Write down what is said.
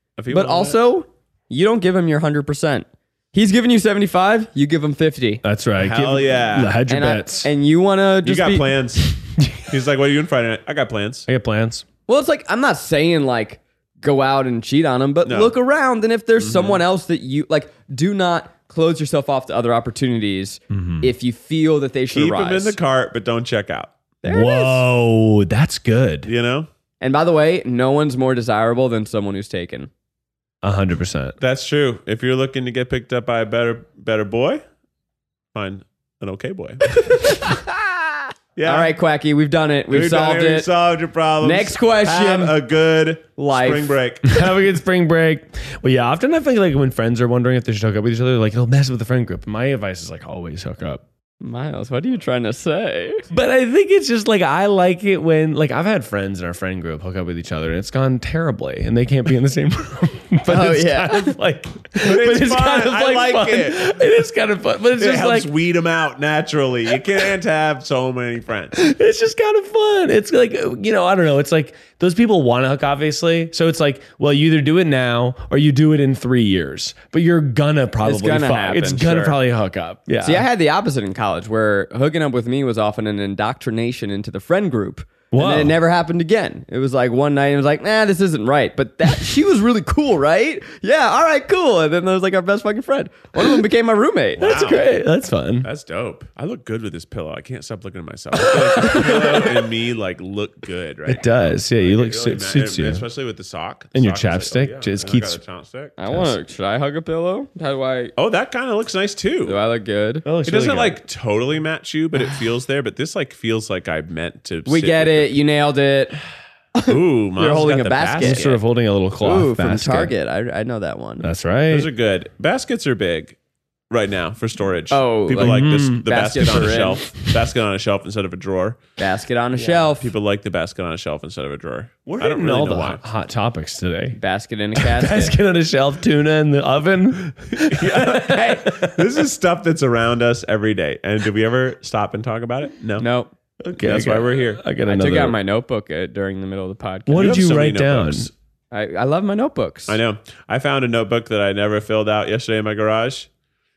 If you but wanna do it- also, you don't give him your 100%. He's giving you 75, you give him 50. That's right. Hell yeah. Hide your And, I- bets. and you want to you just got be- plans. He's like, "What are you doing Friday night? I got plans." I got plans. Well, it's like I'm not saying like go out and cheat on them, but No. Mm-hmm. look around and if there's someone else that you like, do not close yourself off to other opportunities if you feel that they should Mm-hmm. Keep arise. him in the cart, but don't check out. There it is. Whoa, that's good. You know, And by the way, no one's more desirable than someone who's taken. hundred percent. that's true. If you're looking to get picked up by a better, better boy, find an okay boy. yeah. All right, Quacky, we've done it. We've We've done solved it. We've it. solved your problem. Next question. Have a good Life. spring break. Have a good spring break. Well, yeah, often I think like when friends are wondering if they should hook up with each other, like it'll mess with the friend group. My advice is like always hook up. Miles, what are you trying to say? But I think it's just like I like it when like I've had friends in our friend group hook up with each other and it's gone terribly and they can't be in the same room. but Oh, it's yeah. kind of like but it's it's, fun. kind of I like, like fun. it. It is kind of fun. But it's It just helps like weed 'em weed them out naturally. You can't have so many friends. it's just kind of fun. It's like you know, I don't know. It's like those people want to hook, obviously. So it's like, well, you either do it now or you do it in three years. But you're gonna probably gonna fuck. happen, it's gonna sure. probably hook up. Yeah. See, I had the opposite in college where hooking up with me was often an indoctrination into the friend group. Whoa. And then it never happened again. It was like one night I was like, nah, this isn't right. But that she was really cool, right? Yeah, all right, cool. And then there was like our best fucking friend. One of them became my roommate. That's great. That's fun. That's dope. I look good with this pillow. I can't stop looking at myself. I feel like the pillow and me like look good, right? It does. Yeah, you look It su- really ma- suits you. especially with the sock And your Sock is like, chapstick, oh, yeah. just And I got Keith's- a chapstick. I want to. Should I hug a pillow? How do I? Oh, that kind of looks nice Do too. I look good? looks It doesn't like totally match you, but it feels there. But this like feels like I meant to. We sit get with it. You nailed it. Ooh, Miles You're holding a got the basket. I'm sort of holding a little cloth Ooh, from basket. Target. I, I know that one. That's right. Those are good. Baskets are big right now for storage. Oh, people like- like, this Mm, the baskets basket on are a in. shelf. Basket on a shelf instead of a drawer. basket on a shelf. People like the basket on a shelf instead of a drawer. We're I don't hitting really all know the why. hot, hot topics today. basket in a casket. Basket on a shelf, tuna in the oven. this is stuff that's around us every day. And did we ever stop and talk about it? No. Nope. Okay, That's I got- why we're here. I got I another. took out my notebook uh, during the middle of the podcast. What did have you so many write down? notebooks. I, I love my notebooks. I know. I found a notebook that I never filled out yesterday in my garage.